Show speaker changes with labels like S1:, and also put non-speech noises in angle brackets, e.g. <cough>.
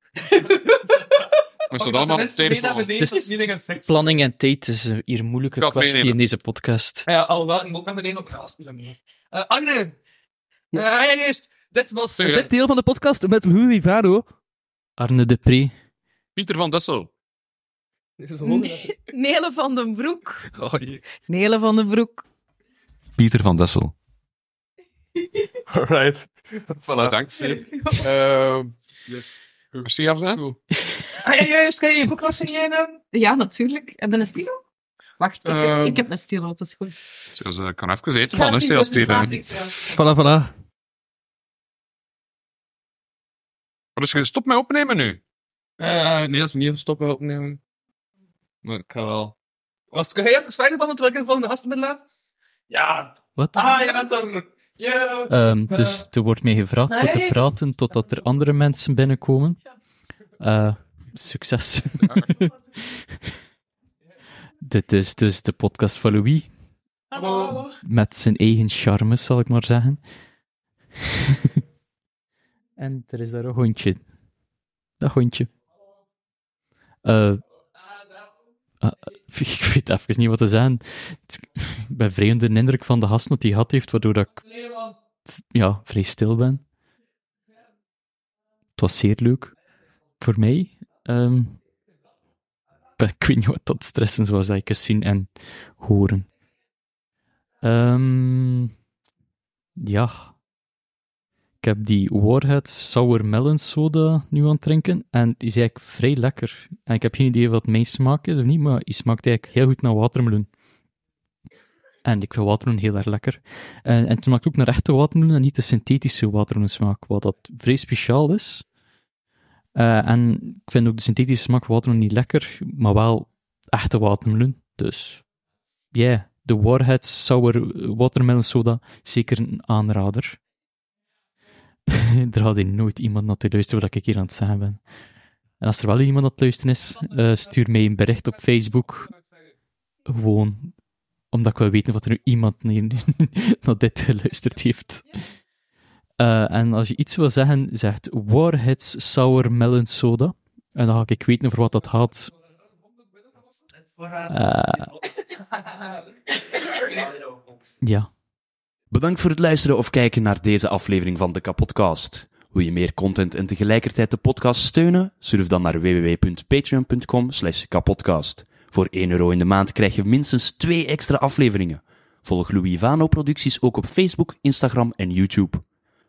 S1: We staan allemaal op telefoon.
S2: Het
S3: <laughs>
S2: is- Planning en tijd is eh, hier een moeilijke
S1: Kan
S2: kwestie
S1: meenemen.
S2: in deze podcast.
S3: Ja, alhoewel, ik moet met meteen op gras spelen. Eh, Agne! Eh, Agne is- Dit was
S1: Zeg, eh.
S3: dit deel van de podcast met Louis Vado.
S2: Arne Depree.
S1: Pieter van Dessel.
S4: Nele van den Broek.
S3: <laughs> Oh, jee.
S4: Nele van den Broek.
S1: Pieter van Dessel.
S3: Alright.
S1: Voilà. Ah, Dank. Ehm, Merci, Afna.
S3: Ah, juist, kan je je boek nog signeren?
S4: Ja, natuurlijk. Heb je een stilo? Wacht, ik heb,
S1: Ehm.
S4: ik heb een stilo, dat is goed.
S1: Dus, eh, Ik kan even eten, man. hè, Als die, eh,
S3: Voilà, voilà.
S1: Maar dus, stop mij opnemen nu.
S3: nee, dat is niet stoppen opnemen. Maar ik ga wel. Wacht, kun jij even verder babbelen terwijl ik de volgende gast ben laat? Ja.
S2: Wat?
S3: Ah, je bent dan... Ja.
S2: Ehm, dus er wordt mij gevraagd voor te praten totdat er andere mensen binnenkomen. Eh, succes. <laughs> Dit is dus de podcast van Louis. Met zijn eigen charme, zal ik maar zeggen. en er is daar een hondje. Dat hondje. Eh, ah, ik weet even niet wat te zeggen. Het- Ik ben vreemd de indruk van de gast dat hij gehad heeft, waardoor dat ik ja, vrij stil ben. Het was zeer leuk. Voor mij. Ehm, ik ik weet niet wat dat stressen was dat ik eens zien en horen. Ehm, ja. Ik heb die Warhead Sour Melon Soda nu aan het drinken. En die is eigenlijk vrij lekker. En ik heb geen idee wat mijn smaak is of niet, maar die smaakt eigenlijk heel goed naar watermeloen. En ik vind watermeloen heel erg lekker. En, en het smaakt ook naar echte watermeloen en niet de synthetische watermeloensmaak, wat dat vrij speciaal is. Eh, en ik vind ook de synthetische smaak van watermeloen niet lekker, maar wel echte watermeloen. Dus, ja, yeah, de Warhead Sour Watermelon Soda, zeker een aanrader. <laughs> er had hier nooit iemand naar te luisteren wat ik hier aan het zeggen ben. En als er wel iemand aan het luisteren is, eh, stuur mij een bericht op Facebook. Gewoon omdat ik wil weten wat er nu iemand naar <laughs> naar dit geluisterd heeft. Eh, en als je iets wil zeggen, zegt Warheads Sour Melon Soda. En dan ga ik weten voor wat dat gaat. Eh, ja.
S5: Bedankt voor het luisteren of kijken naar deze aflevering van de Kapodcast. Wil je meer content en tegelijkertijd de podcast steunen? Surf dan naar www.patreon.com slash kapodcast. Voor 1 euro in de maand krijg je minstens 2 extra afleveringen. Volg Louis Vano producties ook op Facebook, Instagram en YouTube.